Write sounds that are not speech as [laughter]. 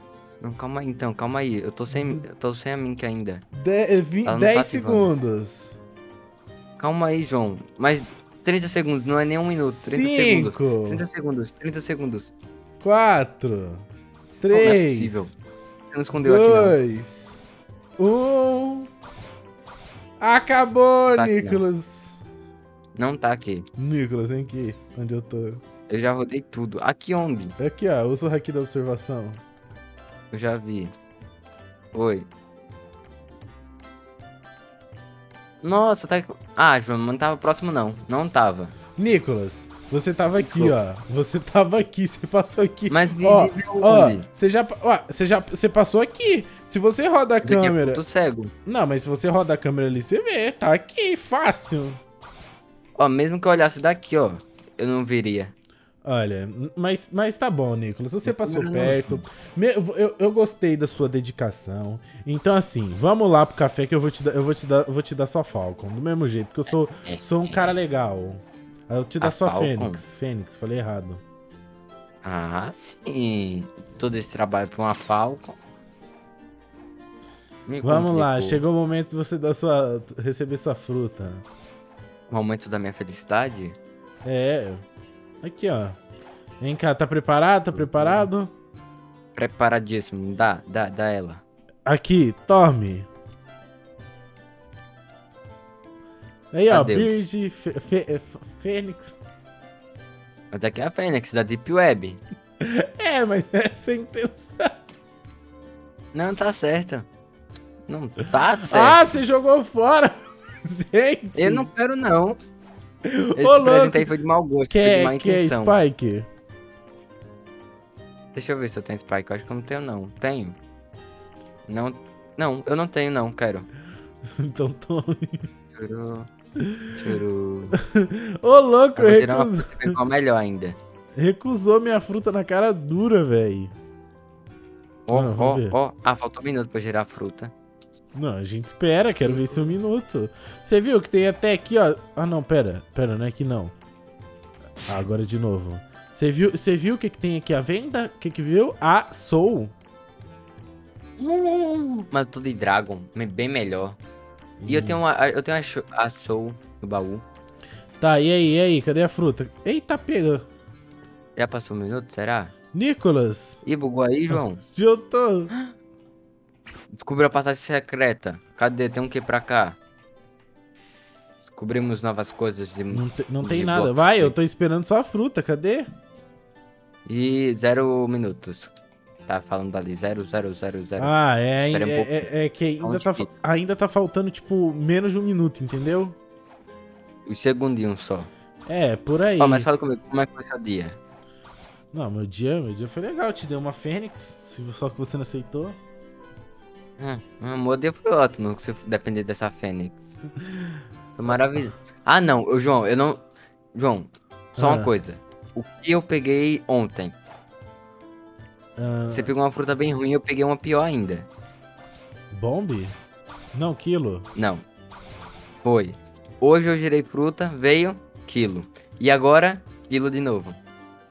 Não, calma aí então, calma aí. Eu tô sem, eu tô sem a Mink ainda. De, 20, Ela não 10 tá ativando. segundos. Calma aí, João. Mas 30 segundos, não é nem um minuto. 30 segundos. 5, 30 segundos, 30 segundos. 4, Não, não é 3, possível. Você não escondeu aqui, não. 2, 1. Acabou, Tá aqui, não. Nicolas. Não tá aqui. Nicolas, vem aqui, onde eu tô. Eu já rodei tudo. Aqui onde? Aqui, ó, usa o hack da observação. Eu já vi. Oi. Nossa, tá. Ah, João, não tava próximo, não. Não tava. Nicolas, você tava aqui, Desculpa. ó. Você tava aqui, [laughs] você passou aqui. Mas Ó, Ó, você já, ó, você já, você passou aqui. Se você roda a aqui é câmera, ponto cego. não, mas se você roda a câmera ali, você vê, tá aqui, fácil. Ó, mesmo que eu olhasse daqui, ó, eu não viria. Olha, mas, mas tá bom, Nicolas. Você passou perto. Eu, eu gostei da sua dedicação. Então, assim, vamos lá pro café que eu vou te dar, eu vou te dar, eu vou te dar sua Falcon. Do mesmo jeito, porque eu sou, sou um cara legal. Eu te dar sua? Fênix. Fênix, falei errado. Ah, sim. Todo esse trabalho pra uma Falcon. Me Vamos lá, complicou. chegou o momento de você dar sua, receber sua fruta. O momento da minha felicidade. É. Aqui, ó. Vem cá, tá preparado? Tá preparado? Preparadíssimo. Dá, dá, dá ela. Aqui, tome. Aí, ó, Adeus. Bird, Fê- Fê- F- Fênix. Mas daqui é a Fênix, da Deep Web. [laughs] É, mas é sem intenção. Não, tá certo. Não tá certo. Ah, você jogou fora! [laughs] Gente! eu não quero, não. Esse louco. presente aí foi de mau gosto, foi de má quer, quer intenção. Spike? Deixa eu ver se eu tenho Spike. Eu acho que eu não tenho, não. Tenho. Não, não, eu não tenho, não. Quero. [laughs] Então tome. Churu. Churu. [laughs] Ô, louco, Eu uma recusou, que ficou melhor ainda. recusou minha fruta na cara dura, velho. Ó, Ah, ó, ó. Ah, faltou um minuto pra gerar a fruta. Não, a gente espera, quero ver esse um minuto. Você viu que tem até aqui, ó. Ah, não, pera. Pera, não é aqui não. Ah, agora de novo. Você viu, você viu o que, que tem aqui à venda? O que, que viu? A Soul. Mas tudo de Dragon, bem melhor. E eu tenho uma, eu tenho a, a Soul no baú. Tá, e aí, e aí? Cadê a fruta? Eita, pega. Já passou um minuto, será? Nicolas, Ih, bugou aí, João? onde eu tô? [gasps] Descobriu a passagem secreta. Cadê? Tem um que pra cá? Descobrimos novas coisas de... Não, te- não Os tem de nada. Vai, eu tô esperando só a fruta, cadê? E zero minutos. Tá falando ali, zero, zero, zero, zero. Ah, é, Espera um é, é, é que ainda tá, fica? ainda tá faltando, tipo, menos de um minuto, entendeu? Os segundinhos só. É, por aí. Ó, mas fala comigo, como é que foi seu dia? Não, meu dia, meu dia foi legal. Eu te dei uma Fênix, só que você não aceitou. Hum, meu dia foi ótimo, se depender dessa Fênix. Foi maravilhoso. Ah, não, eu, João, eu não... João, só Ah. uma coisa. O que eu peguei ontem? Ah, Você pegou uma fruta bem ruim, eu peguei uma pior ainda. Bomb? Não, quilo. Não. Foi. Hoje eu girei fruta, veio quilo. E agora, quilo de novo.